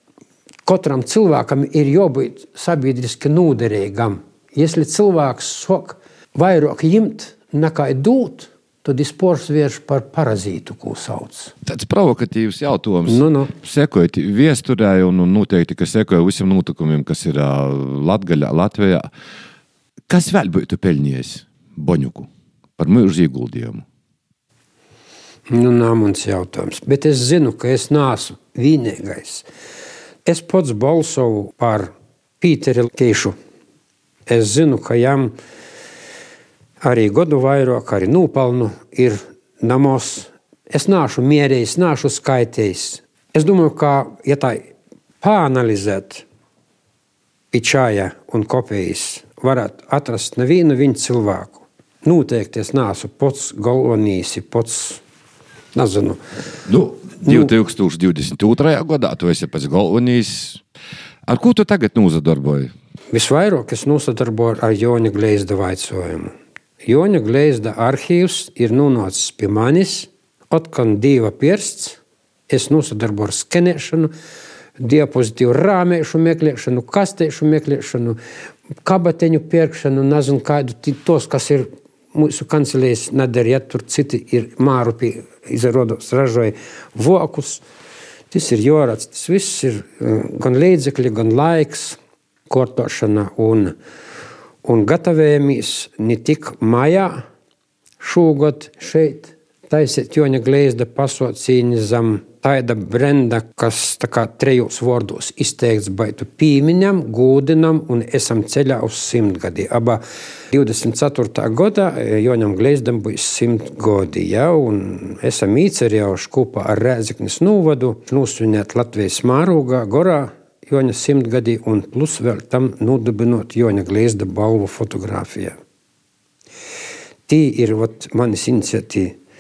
katram cilvēkam ir jābūt sabiedriski noderīgam ja cilvēks sok vairāk ņemt nekā dot, tad ir spors vērš par parazītu, ko sauc. Tāds provokatīvs jautājums. Nu, nu. Sekojot viesturē un, un noteikti, ka sekoja visiem notikumiem, kas ir Latgaļā, Latvijā. Kas vēl būtu pelnījis Boņuku par mūža ieguldījumu? Nu, nav mans jautājums. Bet es zinu, ka es neesmu vienīgais. Es pats balsoju par Pīteru Keišu es zinu, ka jām arī godu vairāk, arī nopelnu ir namos. Es nāšu mierējis, nāšu skaitījis. Es domāju, ka, ja tā pāanalizēt pičāja un kopijas, varētu atrast nevienu viņu cilvēku. Noteikti es neesmu pats galvenīs, pats nezinu. Nu, 2022. gadā tu esi pats galvenīs. Ar ko tu tagad nozadarbojies? Visvairāk es nosadarboju ar Joņa Gleizda vaicojumu. Joņa Gleizda arhīvs ir nonācis pie manis, atkal dieva pirksts. Es nosadarboju ar skenēšanu, diapozitīvu rāmēšanu, meklēšanu, kastēšanu, meklēšanu, kabateņu pirkšanu, nezinu, kādu tos, kas ir mūsu kancelēs nedarīja, tur citi ir māru pie izrādos ražoja vokus. Tas ir jorats, tas viss ir eh, gan līdzekļi, gan laiks kortošana un, un gatavojamies ne tik mājā šogad šeit taisīt Joņa Glēzda pasaucīni zem tāda brenda, kas tā kā trejos vārdos izteikts baitu pīmiņam, gūdinam un esam ceļā uz simtgadi. Aba 24. gadā Joņam Glēzdam būs simt gadi, ja, un esam īcerējuši kopā ar Rēziknis nūvadu nosvinēt Latvijas mārūgā, gorā Joņa simtgadī un plus vēl tam nodibinot Joņa Glēzda balvu fotografijā. Tī ir ot, manis iniciatīva.